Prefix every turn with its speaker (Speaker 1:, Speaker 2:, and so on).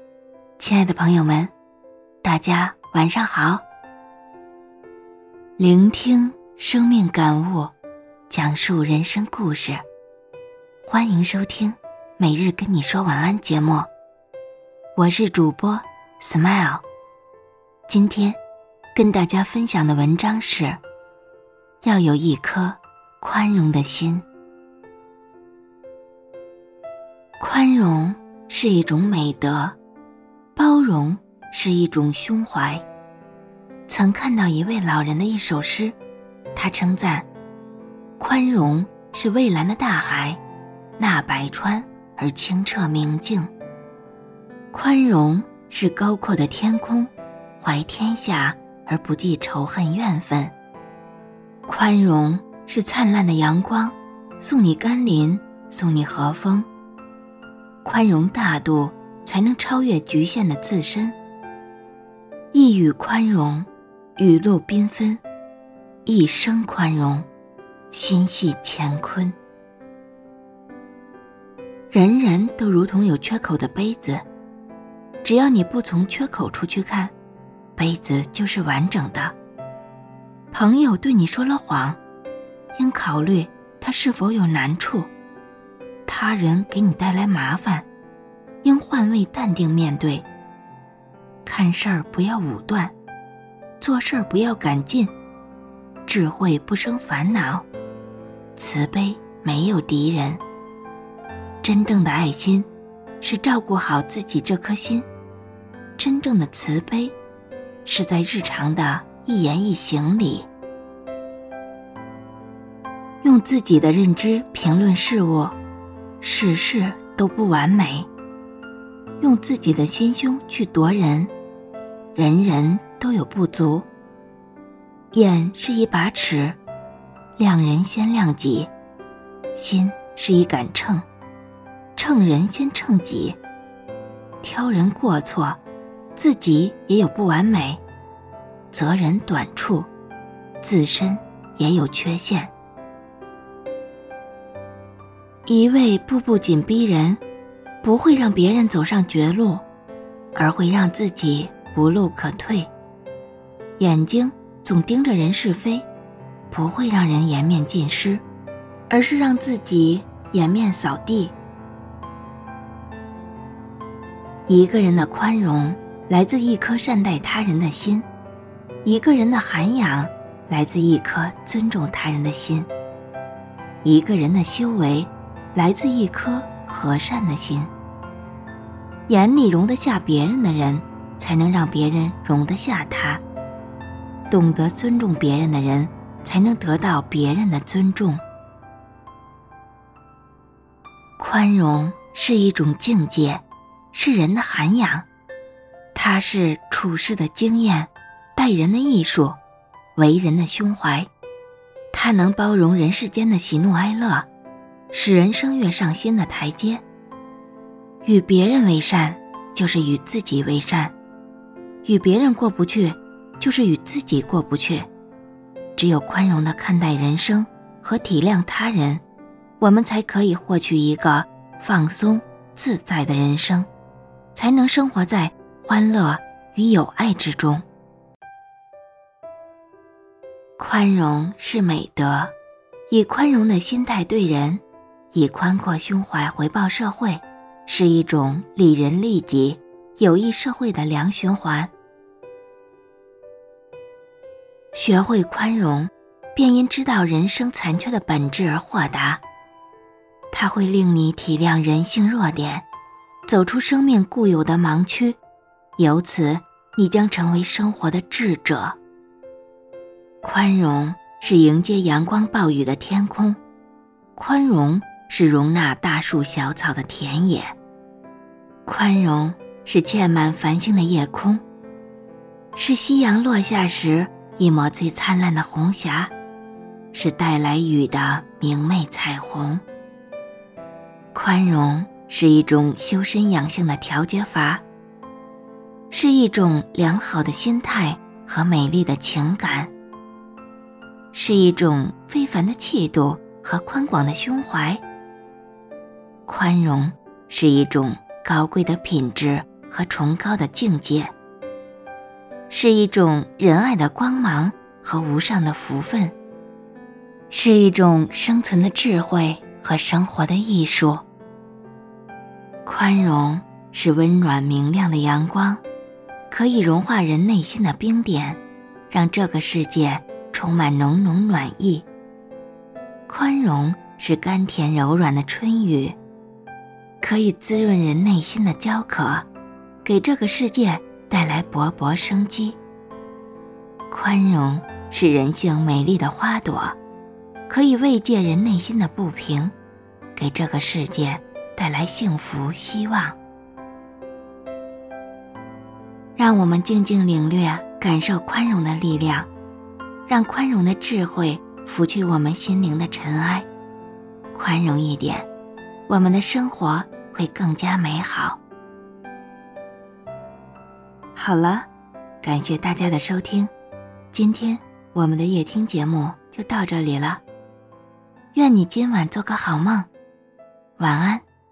Speaker 1: 亲爱的朋友们，大家晚上好。聆听生命感悟，讲述人生故事，欢迎收听每日跟你说晚安节目。我是主播 Smile。今天跟大家分享的文章是：要有一颗宽容的心。宽容。是一种美德，包容是一种胸怀。曾看到一位老人的一首诗，他称赞：宽容是蔚蓝的大海，纳百川而清澈明净；宽容是高阔的天空，怀天下而不计仇恨怨愤；宽容是灿烂的阳光，送你甘霖，送你和风。宽容大度，才能超越局限的自身。一语宽容，雨露缤纷；一生宽容，心系乾坤。人人都如同有缺口的杯子，只要你不从缺口处去看，杯子就是完整的。朋友对你说了谎，应考虑他是否有难处。他人给你带来麻烦，应换位淡定面对。看事儿不要武断，做事儿不要赶尽。智慧不生烦恼，慈悲没有敌人。真正的爱心，是照顾好自己这颗心；真正的慈悲，是在日常的一言一行里，用自己的认知评论事物。事事都不完美，用自己的心胸去夺人，人人都有不足。眼是一把尺，量人先量己；心是一杆秤，秤人先称己。挑人过错，自己也有不完美；责人短处，自身也有缺陷。一味步步紧逼人，不会让别人走上绝路，而会让自己无路可退。眼睛总盯着人是非，不会让人颜面尽失，而是让自己颜面扫地。一个人的宽容来自一颗善待他人的心，一个人的涵养来自一颗尊重他人的心，一个人的修为。来自一颗和善的心，眼里容得下别人的人，才能让别人容得下他；懂得尊重别人的人，才能得到别人的尊重。宽容是一种境界，是人的涵养，它是处事的经验，待人的艺术，为人的胸怀。它能包容人世间的喜怒哀乐。使人生越上新的台阶。与别人为善，就是与自己为善；与别人过不去，就是与自己过不去。只有宽容的看待人生和体谅他人，我们才可以获取一个放松自在的人生，才能生活在欢乐与友爱之中。宽容是美德，以宽容的心态对人。以宽阔胸怀回报社会，是一种利人利己、有益社会的良循环。学会宽容，便因知道人生残缺的本质而豁达。它会令你体谅人性弱点，走出生命固有的盲区，由此你将成为生活的智者。宽容是迎接阳光暴雨的天空，宽容。是容纳大树小草的田野，宽容是嵌满繁星的夜空，是夕阳落下时一抹最灿烂的红霞，是带来雨的明媚彩虹。宽容是一种修身养性的调节法，是一种良好的心态和美丽的情感，是一种非凡的气度和宽广的胸怀。宽容是一种高贵的品质和崇高的境界，是一种仁爱的光芒和无上的福分，是一种生存的智慧和生活的艺术。宽容是温暖明亮的阳光，可以融化人内心的冰点，让这个世界充满浓浓暖意。宽容是甘甜柔软的春雨。可以滋润人内心的焦渴，给这个世界带来勃勃生机。宽容是人性美丽的花朵，可以慰藉人内心的不平，给这个世界带来幸福希望。让我们静静领略、感受宽容的力量，让宽容的智慧拂去我们心灵的尘埃。宽容一点，我们的生活。会更加美好。好了，感谢大家的收听，今天我们的夜听节目就到这里了。愿你今晚做个好梦，晚安，